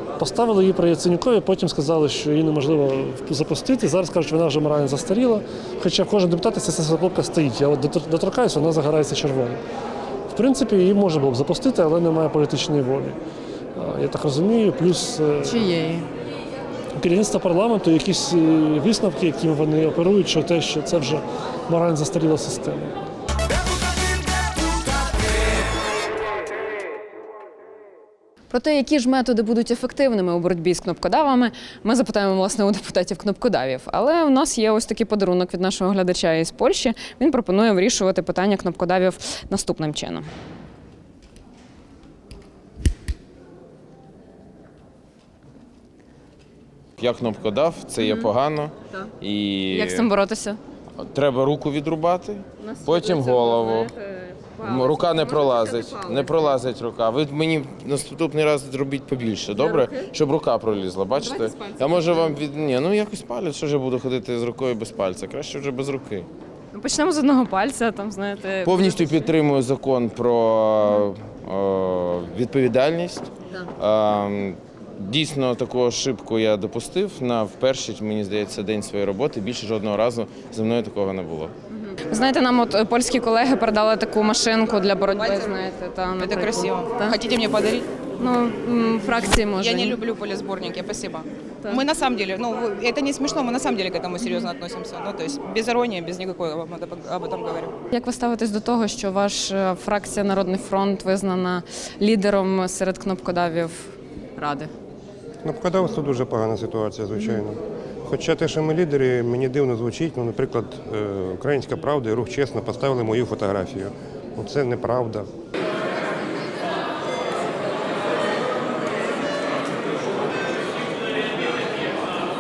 Поставили її при Яценюкові, потім сказали, що її неможливо запустити. Зараз кажуть, що вона вже морально застаріла. Хоча в кожен депутат ця сенсорна стоїть. Я от доторкаюся, вона загорається червоною. В принципі, її можна було б запустити, але немає політичної волі. Я так розумію. Плюс е, чиєї. керівництво парламенту, якісь е, висновки, якими вони оперують, що те, що це вже морально застаріла система. Про те, які ж методи будуть ефективними у боротьбі з кнопкодавами, ми запитаємо власне у депутатів кнопкодавів. Але у нас є ось такий подарунок від нашого глядача із Польщі. Він пропонує вирішувати питання кнопкодавів наступним чином. Я кнопкодав, це є погано. І Як з цим боротися? треба руку відрубати, потім голову. М, Рука не пролазить. Не пролазить рука. Ви мені наступний раз зробіть побільше, добре? Щоб рука пролізла, бачите? Я можу вам від. Ні, ну якось палець, що ж я буду ходити з рукою без пальця. Краще вже без руки. Ну, Почнемо з одного пальця, там знаєте. Повністю підтримую закон про е, відповідальність. Е, Дійсно, таку ошибку я допустив на в перший, мені здається, день своєї роботи. Більше жодного разу зі мною такого не було. Знаєте, нам от е, польські колеги передали таку машинку для боротьби. Знаєте, там Це красиво. Да? Хотите мені подарити? Ну, фракції можно. Я не люблю полисборники, спасибо. Да. Мы на самом деле, ну, это не смешно, мы на самом деле к этому серьезно относимся. Ну, то есть без иронии, без никакой об, этом говорю. Як ви ставитесь до того, що ваша е, фракція Народний фронт визнана лідером серед кнопкодавів Ради? Кнопкодавство дуже погана ситуація, звичайно. Хоча те, що ми лідери, мені дивно звучить. Ну, наприклад, е, Українська правда і рух чесно поставили мою фотографію. Ну, це неправда.